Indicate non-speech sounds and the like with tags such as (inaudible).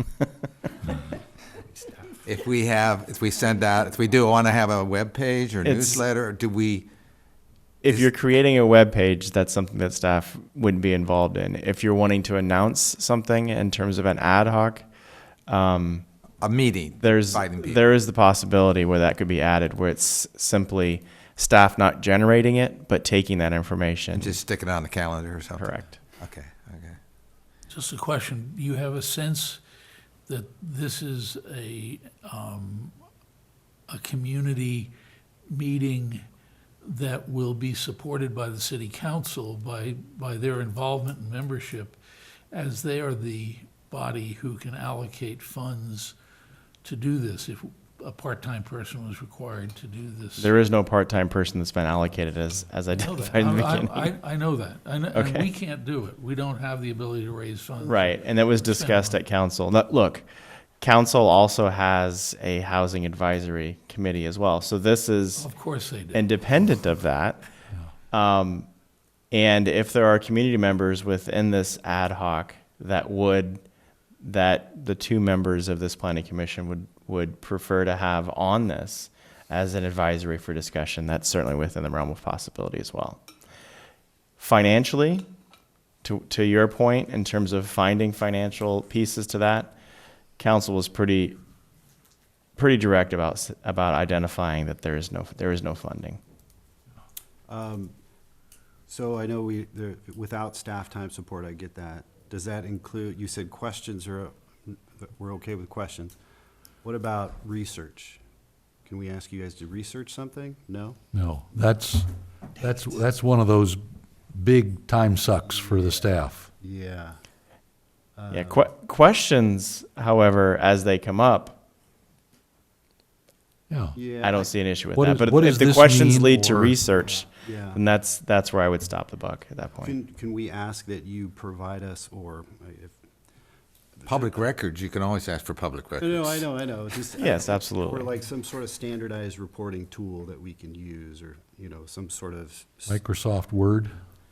If we have, if we send out, if we do want to have a web page or It's- newsletter, do we, If Is- you're creating a web page, that's something that staff would be involved in. If you're wanting to announce something in terms of an ad hoc, um, a meeting? there's inviting people? there is the possibility where that could be added, where it's simply staff not generating it but taking that information. And just stick it on the calendar or something? Correct. Okay, okay. Just a question, do you have a sense that this is a, um, a community meeting that will be supported by the city council, by, by their involvement and membership, as they are the body who can allocate funds to do this, if a part-time person was required to do this? There is no part-time person that's been allocated as as I know that. identified in the I- beginning. I, I know that, I know, and Okay. we can't do it, we don't have the ability to raise (laughs) funds. Right, and that was discussed at council. Now, Look, council also has a housing advisory committee as well. So this is Of course they do. independent of that. Um, and if there are community members within this ad hoc that would, that the two members of this planning commission would, would prefer to have on this as an advisory for discussion, that's certainly within the realm of possibility as well. Financially, to, to your point, in terms of finding financial pieces to that, council was pretty, pretty direct about, s- about identifying that there is no, there is no funding. So I know we, there, without staff time support, I get that. Does that include, you said questions are, we're okay with questions. What about research? Can we ask you guys to research something? No? No, that's, that's, that's one of those big time sucks for the staff. Yeah. Yeah, que- questions, however, as they come up, Yeah. Yeah. I don't see an issue with What that. is- but what if does the this questions mean, lead to or- research, Yeah. then that's that's where I would stop the buck at that point. Can, can we ask that you provide us, or uh, if, Public records, you can always ask for public records. no, no, I know, I know, just. Yes, absolutely. Or like some sort of standardized reporting tool that we can use, or, you know, some sort of. s- Microsoft Word.